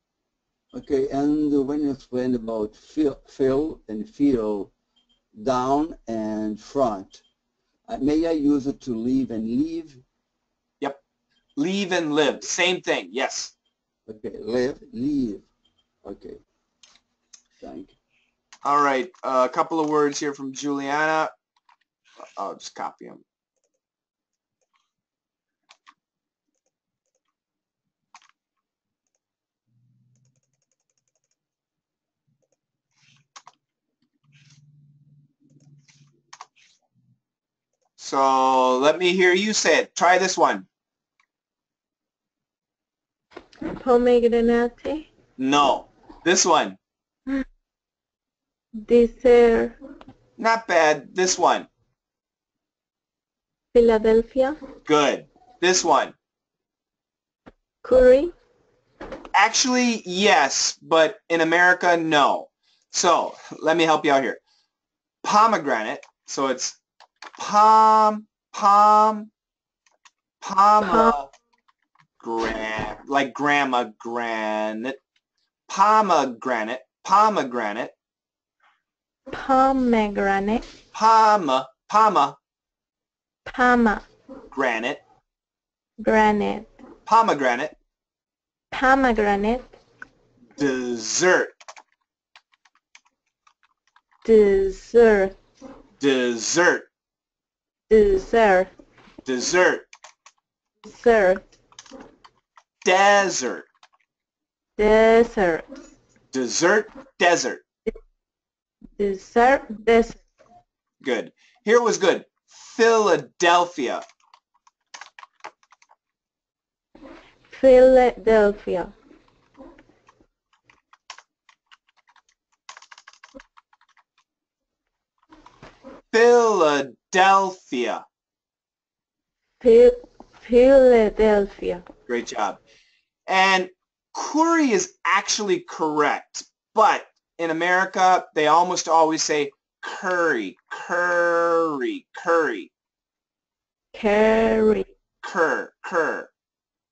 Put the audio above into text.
Okay, and when you explain about fill, fill and feel down and front, uh, may I use it to leave and leave? Yep. Leave and live. Same thing. Yes. Okay, live, leave. Okay. Thank you. All right. Uh, a couple of words here from Juliana. I'll just copy them. So let me hear you say it. Try this one. Pomegranate. No. This one. Dessert. Not bad. This one. Philadelphia. Good. This one. Curry. Actually, yes, but in America, no. So let me help you out here. Pomegranate. So it's palm, palm, pomegranate, like grandma granite, pomegranate, pomegranate, Pomegranate. Pama, Pama, Pama. granite, Granite. pomegranate, Pomegranate. dessert, Dessert. dessert, Dessert. dessert, Dessert. desert, Desert. dessert, desert. Dessert. Desert. Good. Here was good. Philadelphia, Philadelphia. Philadelphia. Phil- Philadelphia. Great job. And curry is actually correct, but in America, they almost always say curry, curry, curry, Curry. cur, cur,